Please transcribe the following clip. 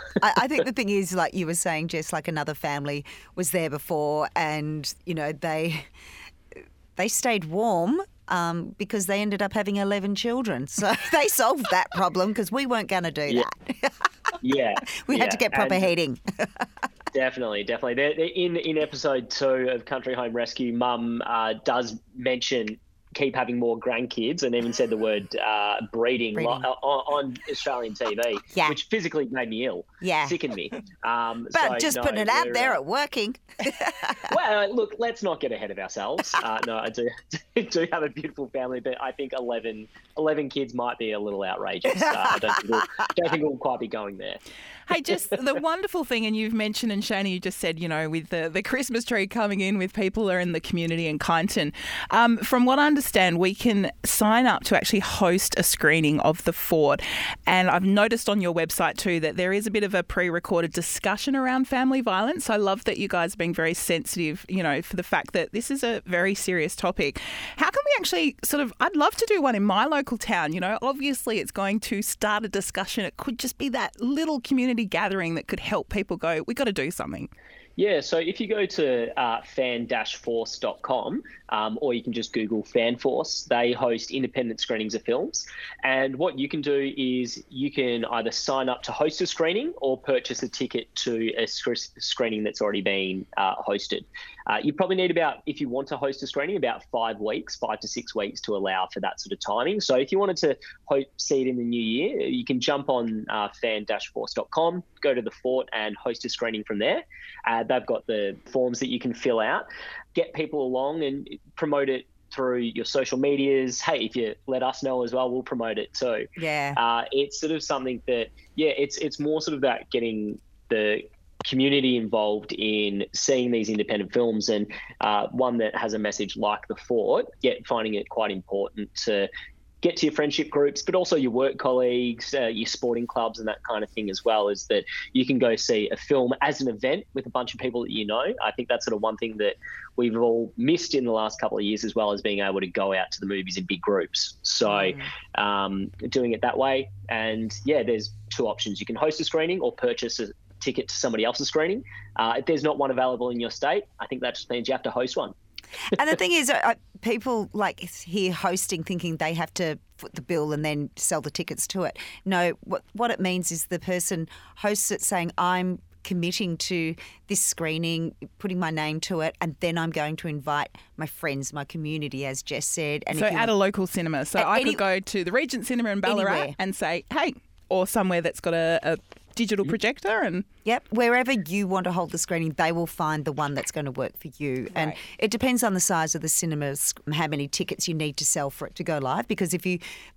I, I think the thing is, like you were saying, Jess, like another family was there before, and you know they they stayed warm. Um, because they ended up having 11 children. So they solved that problem because we weren't going to do Yeah. that. yeah, We had to get proper And- heating. Definitely, definitely. They're, they're in in episode two of Country Home Rescue, Mum uh, does mention keep having more grandkids, and even said the word uh, breeding, Breeding. li- on, on Australian TV, Yeah. which physically made me ill, Yeah. sickened me. Um, But so, just no, putting it out there, uh, it working. well, uh, look, let's not get ahead of ourselves. Uh, no, I do do have a beautiful family, but I think 11, 11 kids might be a little outrageous. Uh, I don't think, we'll, don't think we'll quite be going there. Hey, just the wonderful thing, and you've mentioned, and Shayna, you just said, you know, with the, the Christmas tree coming in with people are in the community in Kyneton. Um, from what I understand, we can sign up to actually host a screening of the fort. And I've noticed on your website too that there is a bit of a pre recorded discussion around family violence. I love that you guys are being very sensitive, you know, for the fact that this is a very serious topic. How can we actually sort of, I'd love to do one in my local town, you know, obviously it's going to start a discussion. It could just be that little community gathering that could help people go, we've got to do something. Yeah, so if you go to uh, fanforce.com, um, or you can just Google FanForce, they host independent screenings of films. And what you can do is you can either sign up to host a screening or purchase a ticket to a sc- screening that's already been uh, hosted. Uh, you probably need about, if you want to host a screening, about five weeks, five to six weeks to allow for that sort of timing. So if you wanted to ho- see it in the new year, you can jump on uh, fanforce.com, go to the fort and host a screening from there. Uh, they've got the forms that you can fill out, get people along and promote it through your social medias. Hey, if you let us know as well, we'll promote it too. Yeah. Uh, it's sort of something that, yeah, it's it's more sort of about getting the community involved in seeing these independent films and uh, one that has a message like the fort yet finding it quite important to get to your friendship groups but also your work colleagues uh, your sporting clubs and that kind of thing as well is that you can go see a film as an event with a bunch of people that you know. I think that's sort of one thing that we've all missed in the last couple of years as well as being able to go out to the movies in big groups. So um, doing it that way. And yeah there's two options. You can host a screening or purchase a ticket to somebody else's screening uh, if there's not one available in your state i think that just means you have to host one and the thing is, uh, people like here hosting thinking they have to foot the bill and then sell the tickets to it. No, what what it means is the person hosts it saying, "I'm committing to this screening, putting my name to it, and then I'm going to invite my friends, my community, as Jess said." And So at a local cinema. So I any- could go to the Regent Cinema in Ballarat Anywhere. and say, hey, or somewhere that's got a, a digital projector and Yep, wherever you want to hold the screening, they will find the one that's going to work for you. And it depends on the size of the cinemas, how many tickets you need to sell for it to go live. Because if you